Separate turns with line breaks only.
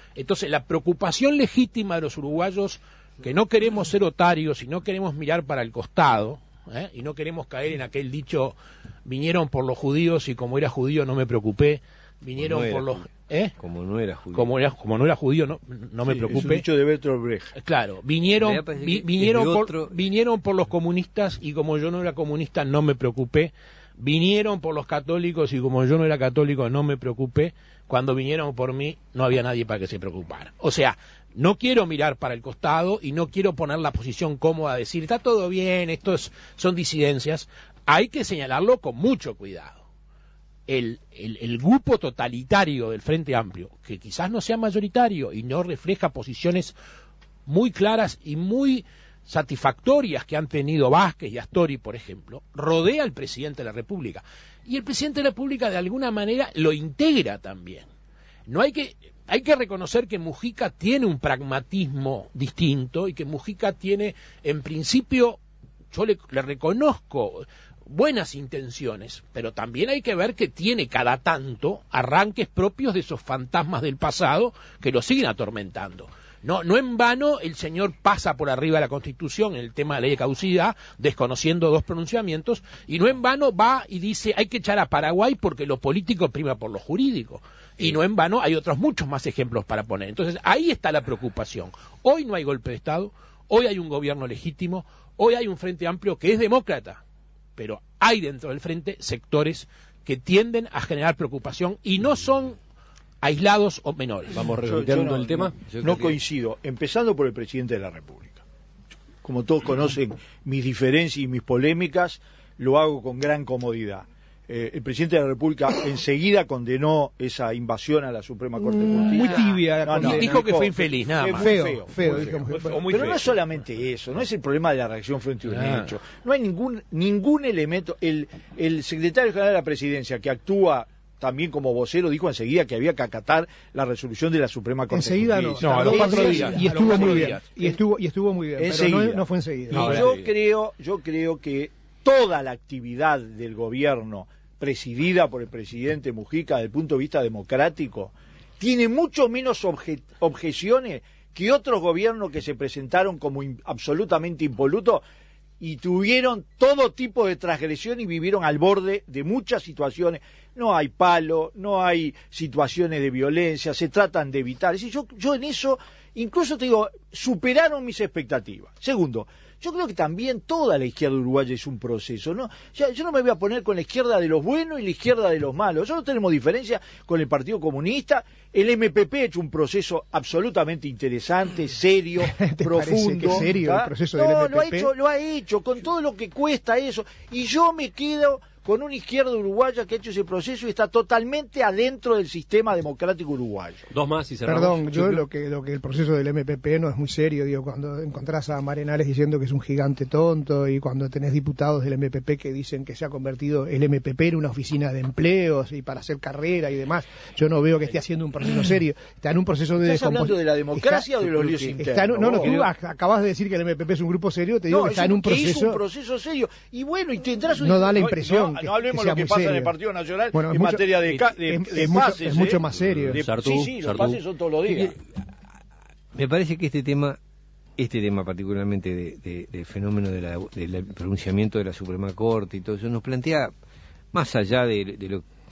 Entonces, la preocupación legítima de los uruguayos, que no queremos ser otarios y no queremos mirar para el costado, ¿eh? y no queremos caer en aquel dicho, vinieron por los judíos y como era judío no me preocupé, vinieron por los...
¿eh? Como no era judío.
Como, era, como no era judío, no, no me preocupé. Es un
dicho de Bertolt Brecht.
Claro, vinieron, vinieron, por, vinieron por los comunistas y como yo no era comunista no me preocupé vinieron por los católicos y como yo no era católico no me preocupé, cuando vinieron por mí no había nadie para que se preocupara. O sea, no quiero mirar para el costado y no quiero poner la posición cómoda, decir, está todo bien, estos son disidencias, hay que señalarlo con mucho cuidado. El, el, el, grupo totalitario del Frente Amplio, que quizás no sea mayoritario y no refleja posiciones muy claras y muy satisfactorias que han tenido Vázquez y Astori, por ejemplo, rodea al presidente de la República. Y el presidente de la República de alguna manera lo integra también. No hay que hay que reconocer que Mujica tiene un pragmatismo distinto y que Mujica tiene, en principio, yo le, le reconozco buenas intenciones, pero también hay que ver que tiene cada tanto arranques propios de esos fantasmas del pasado que lo siguen atormentando. No, no en vano el señor pasa por arriba de la Constitución en el tema de la ley de caducidad, desconociendo dos pronunciamientos, y no en vano va y dice hay que echar a Paraguay porque lo político prima por lo jurídico. Y no en vano hay otros muchos más ejemplos para poner. Entonces ahí está la preocupación. Hoy no hay golpe de Estado, hoy hay un gobierno legítimo, hoy hay un frente amplio que es demócrata, pero hay dentro del frente sectores que tienden a generar preocupación y no son aislados o menores.
Vamos redondeando el tema. No, coincido, empezando por el presidente de la República. Como todos conocen mis diferencias y mis polémicas, lo hago con gran comodidad. Eh, el presidente de la República enseguida condenó esa invasión a la Suprema Corte de Justicia.
Muy tibia. dijo que fue infeliz, nada más.
Feo, feo, Pero no es solamente eso, no es el problema de la reacción frente a un ah. hecho. No hay ningún, ningún elemento. El, el secretario general de la presidencia que actúa también como vocero dijo enseguida que había que acatar la resolución de la Suprema Corte.
Enseguida no, no, a los cuatro días. Y estuvo muy bien. Y estuvo, y estuvo muy bien. Pero no, fue enseguida.
Y yo creo, yo creo que toda la actividad del gobierno presidida por el presidente Mujica desde el punto de vista democrático tiene mucho menos objeciones que otros gobiernos que se presentaron como absolutamente impolutos y tuvieron todo tipo de transgresión y vivieron al borde de muchas situaciones. No hay palo, no hay situaciones de violencia, se tratan de evitar. Es yo, yo en eso, incluso te digo, superaron mis expectativas. Segundo, yo creo que también toda la izquierda uruguaya es un proceso, ¿no? Ya, yo no me voy a poner con la izquierda de los buenos y la izquierda de los malos. Nosotros tenemos diferencia con el Partido Comunista. El MPP ha hecho un proceso absolutamente interesante, serio,
¿Te
profundo.
que serio el proceso
no,
del
lo ha hecho, lo ha hecho, con todo lo que cuesta eso. Y yo me quedo con una izquierda uruguaya que ha hecho ese proceso y está totalmente adentro del sistema democrático uruguayo.
Dos más y cerramos.
Perdón, yo lo que, lo que el proceso del MPP no es muy serio, digo, cuando encontrás a Marenales diciendo que es un gigante tonto y cuando tenés diputados del MPP que dicen que se ha convertido el MPP en una oficina de empleos y para hacer carrera y demás, yo no veo que esté haciendo un proceso serio, está en un proceso de
¿Estás hablando de la democracia
está-
o de los líos
está
internos?
en- no, no, tú
Creo-
acabas de decir que el MPP es un grupo serio, te digo
No,
que está
es
en un
que hizo
proceso...
un proceso serio. Y bueno, y tendrás un...
No da la impresión
No,
que-
no hablemos lo que pasa en el. Partido Nacional
Bueno,
en
mucho-
materia de, ca- de,
es-
de
es mucho-
¿eh?
más serio.
De-
Sartú,
sí, sí, los pases son todos los días.
Me parece que este tema, este tema particularmente de- de- del fenómeno de la- del pronunciamiento de la Suprema Corte y todo eso, nos plantea, más allá de, de lo,